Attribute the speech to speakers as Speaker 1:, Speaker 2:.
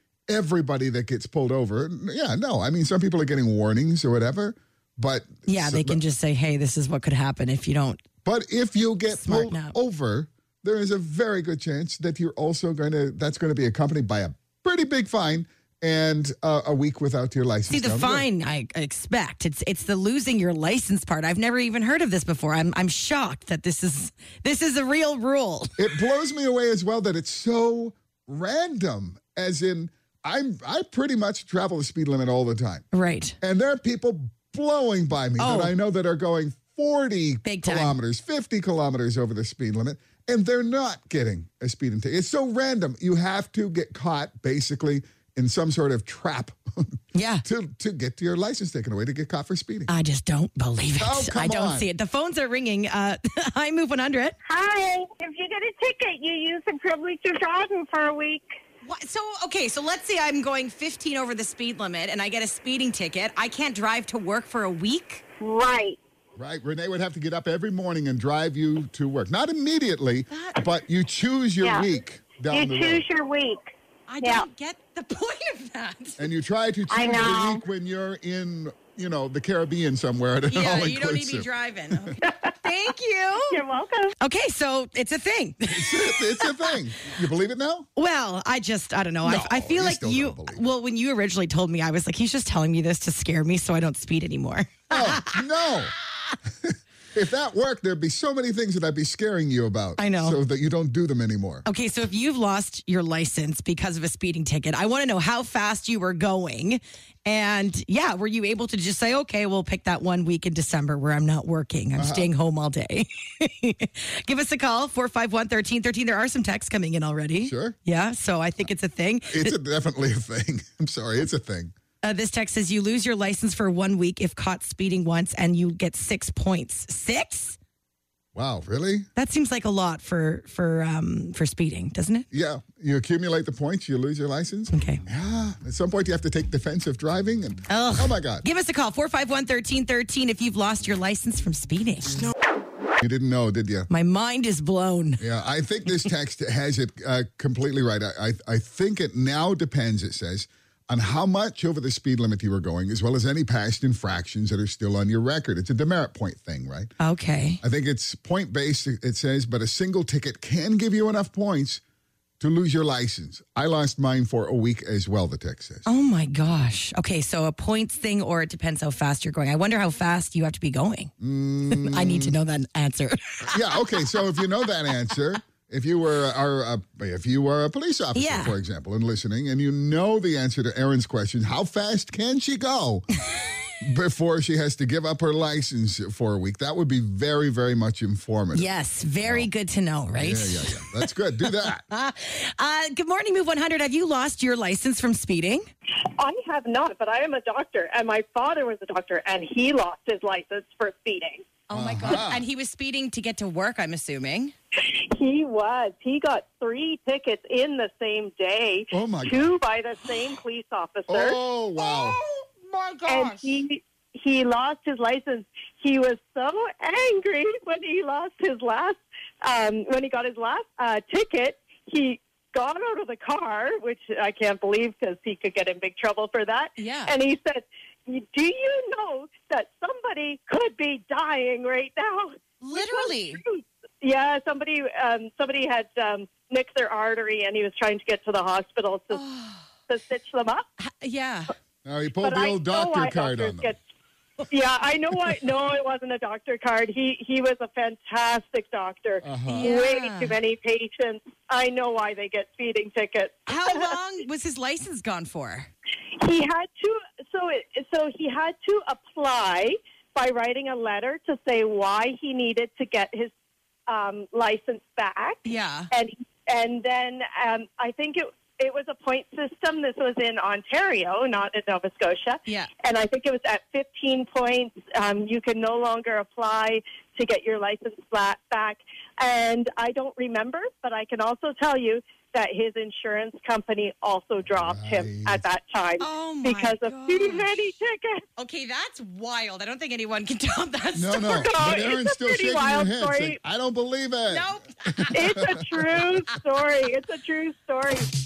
Speaker 1: everybody that gets pulled over. Yeah, no, I mean some people are getting warnings or whatever, but
Speaker 2: yeah, they can just say, "Hey, this is what could happen if you don't."
Speaker 1: But if you get
Speaker 2: Smarten
Speaker 1: pulled
Speaker 2: up.
Speaker 1: over, there is a very good chance that you're also going to that's going to be accompanied by a pretty big fine and uh, a week without your license.
Speaker 2: See the
Speaker 1: down road.
Speaker 2: fine I I expect. It's it's the losing your license part. I've never even heard of this before. I'm I'm shocked that this is this is a real rule.
Speaker 1: It blows me away as well that it's so random. As in, I'm I pretty much travel the speed limit all the time,
Speaker 2: Right.
Speaker 1: and there are people blowing by me
Speaker 2: Oh.
Speaker 1: that I know that are going 40
Speaker 2: Big time.
Speaker 1: kilometers, 50 kilometers over the speed limit, and they're not getting a speeding ticket. It's so random. You have to get caught basically in some sort of trap
Speaker 2: Yeah.
Speaker 1: to to get your license taken away to get caught for speeding.
Speaker 2: I just don't believe it.
Speaker 1: Oh, come
Speaker 2: I don't
Speaker 1: on.
Speaker 2: see it. The phones are ringing. Uh, I move 100.
Speaker 3: Hi. If you get a ticket, you use the privilege of driving for a week.
Speaker 2: What? So, okay, so let's say I'm going 15 over the speed limit and I get a speeding ticket. I can't drive to work for a week?
Speaker 3: Right.
Speaker 1: Right, Renee would have to get up every morning and drive you to work. Not immediately, but you choose your
Speaker 3: Yeah.
Speaker 1: week
Speaker 3: You
Speaker 1: down the road.
Speaker 3: choose your week.
Speaker 2: I
Speaker 3: Yeah.
Speaker 2: don't get the point of that.
Speaker 1: and you try to
Speaker 3: I
Speaker 1: choose the
Speaker 3: know.
Speaker 1: week when you're in, you know, the Caribbean somewhere at an
Speaker 2: Yeah, you don't need to
Speaker 1: all-inclusive.
Speaker 2: be driving. Okay. Thank you.
Speaker 3: You're welcome.
Speaker 2: Okay, so it's a thing.
Speaker 1: it's a thing. You believe it now?
Speaker 2: Well, I just, I don't know.
Speaker 1: No,
Speaker 2: I, I feel
Speaker 1: you
Speaker 2: like
Speaker 1: still
Speaker 2: you,
Speaker 1: don't believe it.
Speaker 2: well, when you originally told me, I was like, he's just telling me this to scare me so I don't speed anymore.
Speaker 1: Oh no! if that worked, there'd be so many things that I'd be scaring you about.
Speaker 2: I know.
Speaker 1: so that you don't do them anymore.
Speaker 2: Okay, so if you've lost your license because of a speeding ticket, I want to know how fast you were going. And yeah, were you able to just say, okay, we'll pick that one week in December where I'm not working, I'm staying home all day? Give us a call, 451 1313. There are some texts coming in already.
Speaker 1: Sure.
Speaker 2: Yeah, so I think it's a thing.
Speaker 1: It's a, definitely a thing. I'm sorry, it's a thing.
Speaker 2: Uh, this text says, you lose your license for one week if caught speeding once and you get six points. Six?
Speaker 1: Wow, really?
Speaker 2: That seems like a lot for for um for speeding, doesn't it?
Speaker 1: Yeah, you accumulate the points, you lose your license.
Speaker 2: Okay.
Speaker 1: Yeah. At some point, you have to take defensive driving, and
Speaker 2: Ugh.
Speaker 1: oh my God,
Speaker 2: Give us a call, 451 1313, if you've lost your license from speeding.
Speaker 1: you didn't know, did you?
Speaker 2: My mind is blown.
Speaker 1: Yeah, I think this text has it uh, completely right. I, I I think it now depends. It says on how much over the speed limit you were going, as well as any past infractions that are still on your record. It's a demerit point thing, right?
Speaker 2: Okay.
Speaker 1: I think it's point based. It says, but a single ticket can give you enough points to lose your license. I lost mine for a week as well. The text says.
Speaker 2: Oh my gosh. Okay, so a points thing, or it depends how fast you're going. I wonder how fast you have to be going. I need to know that answer.
Speaker 1: yeah. Okay. So if you know that answer, if you were are a, if you were a police officer,
Speaker 2: Yeah.
Speaker 1: for example, and listening, and you know the answer to Erin's question, how fast can she go before she has to give up her license for a week? That would be very, very much informative.
Speaker 2: yes, very good to know, right?
Speaker 1: Yeah, yeah, yeah. That's good. Do that.
Speaker 2: Uh, good morning, Move 100. Have you lost your license from speeding?
Speaker 4: I have not, but I am a doctor, and my father was a doctor, and he lost his license for speeding.
Speaker 2: Oh my
Speaker 1: Uh-huh.
Speaker 2: God. And he was speeding to get to work, I'm assuming.
Speaker 4: He was. He got three tickets in the same day.
Speaker 1: Oh, my
Speaker 4: Two by the same police officer,
Speaker 1: Oh wow.
Speaker 4: and he he lost his license. He was so angry when he lost his last um, when he got his last uh, ticket. He got out of the car, which I can't believe because he could get in big trouble for that.
Speaker 2: Yeah.
Speaker 4: And he said, "Do you know that somebody could be dying right now?"
Speaker 2: Literally.
Speaker 4: Yeah, somebody um, somebody had um, nicked their artery, and he was trying to get to the hospital to, to stitch them up.
Speaker 2: Yeah.
Speaker 1: Now he pulled Oh, the
Speaker 4: I
Speaker 1: old
Speaker 4: know
Speaker 1: doctor
Speaker 4: why
Speaker 1: card
Speaker 4: doctors
Speaker 1: on them.
Speaker 4: get- yeah, I know why. No, it wasn't a doctor card. He he was a fantastic doctor.
Speaker 1: Uh-huh.
Speaker 2: Yeah.
Speaker 4: Way too many patients. I know why they get speeding tickets.
Speaker 2: How long was his license gone for?
Speaker 4: He had to so it, so he had to apply by writing a letter to say why he needed to get his um, license back.
Speaker 2: Yeah.
Speaker 4: and and then um, I think it it was a point system. This was in Ontario, not in Nova Scotia.
Speaker 2: Yeah.
Speaker 4: And I think it was at 15 points. Um, you can no longer apply to get your license flat back. And I don't remember, but I can also tell you that his insurance company also dropped him
Speaker 1: Right.
Speaker 4: at that time
Speaker 2: Oh my
Speaker 4: because of too
Speaker 2: gosh.
Speaker 4: many tickets.
Speaker 2: Okay, that's wild. I don't think anyone can top that
Speaker 1: No,
Speaker 2: story.
Speaker 1: no. But
Speaker 4: it's
Speaker 1: Erin's
Speaker 4: a
Speaker 1: still
Speaker 4: pretty
Speaker 1: shaking her
Speaker 4: wild
Speaker 1: head. It's
Speaker 4: story.
Speaker 1: like, I don't believe it.
Speaker 2: Nope.
Speaker 4: It's a true story. It's a true story.